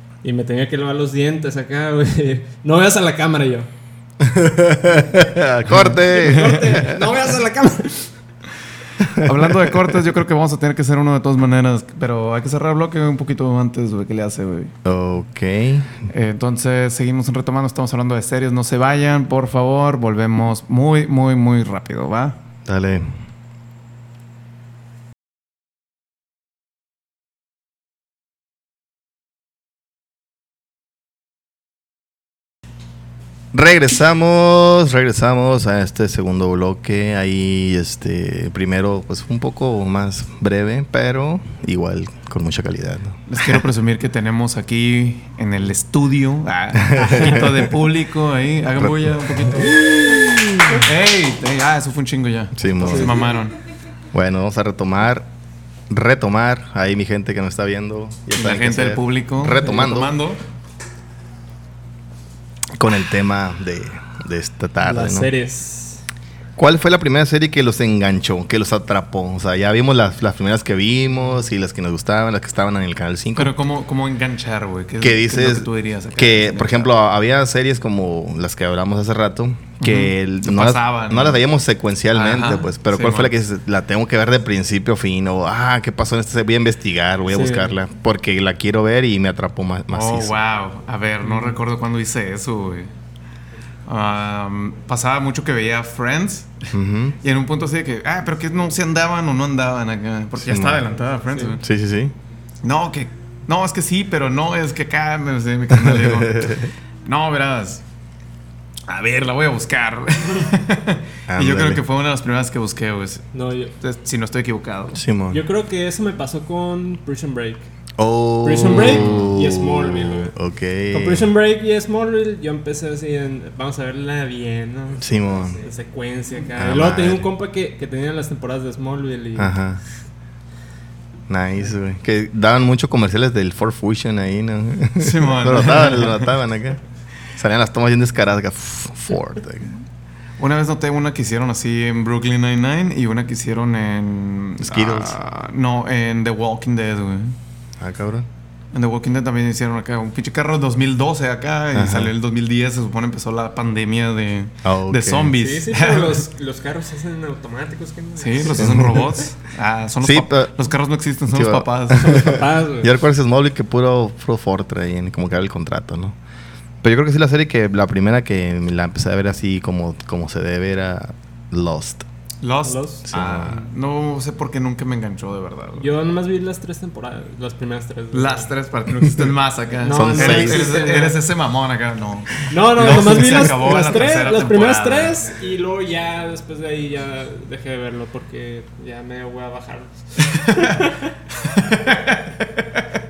y me tenía que lavar los dientes acá, güey. No veas a la cámara yo. ¡Corte! No veas a la cámara. Hablando de cortes, yo creo que vamos a tener que hacer uno de todas maneras. Pero hay que cerrar el bloque un poquito antes, güey. ¿Qué le hace, güey? Ok. Eh, Entonces, seguimos retomando. Estamos hablando de series. No se vayan, por favor. Volvemos muy, muy, muy rápido, ¿va? Dale. Regresamos, regresamos a este segundo bloque. Ahí, este, primero, pues un poco más breve, pero igual con mucha calidad. ¿no? Les quiero presumir que tenemos aquí en el estudio ah, un poquito de público ahí. Hagan bulla un poquito. ¡Ey! ey, ah, eso fue un chingo ya. Sí, mo- Se mamaron. Bueno, vamos a retomar. Retomar. Ahí mi gente que nos está viendo. ya La saben qué gente del hacer. público. eh, Retomando, Retomando. con el tema de, de esta tarde. Las ¿no? series. ¿Cuál fue la primera serie que los enganchó, que los atrapó? O sea, ya vimos las, las primeras que vimos y las que nos gustaban, las que estaban en el canal 5. Pero ¿cómo, cómo enganchar, güey? ¿Qué, es- que qué es lo dices que tú dirías acá? que, por ejemplo, había series como las que hablamos hace rato, que el- Se no, las, pasaban, no ¿no? las veíamos secuencialmente, Ajá, pues, pero sí, ¿cuál fue mon. la que dices, la tengo que ver de principio a fin? O, ah, ¿qué pasó en esta serie? Voy a investigar, voy a Sí. buscarla, porque la quiero ver y me atrapó más. Oh, wow. A ver, Mm. no recuerdo cuándo hice eso, güey. Am, pasaba mucho que veía Friends y en un punto así de que, ah, pero que no se andaban o no andaban acá. Porque ya Sí, está man. adelantada Friends, güey. Sí, sí, sí. No, que. No, es que sí, pero no, es que acá me sé, mi carnal dijo, No, verás. A ver, la voy a buscar. y yo creo Ándale. que fue una de las primeras que busqué, güey. No, yo, Entonces, Si no estoy equivocado. Simón. yo creo que eso me pasó con Prison Break. Oh. Prison Break y Smallville, Ok. Con Prison Break y Smallville yo empecé así en, vamos a verla bien, ¿no? Simón. En secuencia acá. Ah, y luego tenía un madre. compa que, que tenía las temporadas de Smallville y... Ajá. Nice, güey. Que daban muchos comerciales del Ford Fusion ahí, ¿no? Simón. lo notaban, lo notaban acá. Salían las tomas bien descaradas acá. "F- Ford. acá. Una vez noté una que hicieron así en Brooklyn Nine-Nine y una que hicieron en. Skittles. ah, no, en The Walking Dead, güey. Ah, cabrón. En The Walking Dead también hicieron acá un pinche carro 2012 acá y Ajá. salió el 2010. Se supone empezó la pandemia de, Ah, ok. de zombies. Sí, sí, pero los, los carros se hacen automáticos. ¿qué no? Sí, los hacen robots. Ah, son los, Sí, pap- pero- los carros no existen, son Sí, los va. papás. Papás, güey. Yo recuerdo ese Smallville que puro, puro Ford traían, como que era el contrato, ¿no? Pero yo creo que sí la serie que la primera que la empecé a ver así como, como se debe era Lost. Lost. Lost. Ah, no sé por qué nunca me enganchó de verdad. güey. Yo nomás vi las tres temporadas, las primeras tres. güey. Las tres para que no existen más acá. No, Son eres, no eres- existen, eres güey. ese mamón acá, no. No, no, No, nomás se vi las, acabó las la tres, tercera las primeras temporada. tres y luego ya después de ahí ya dejé de verlo porque ya me voy a bajar.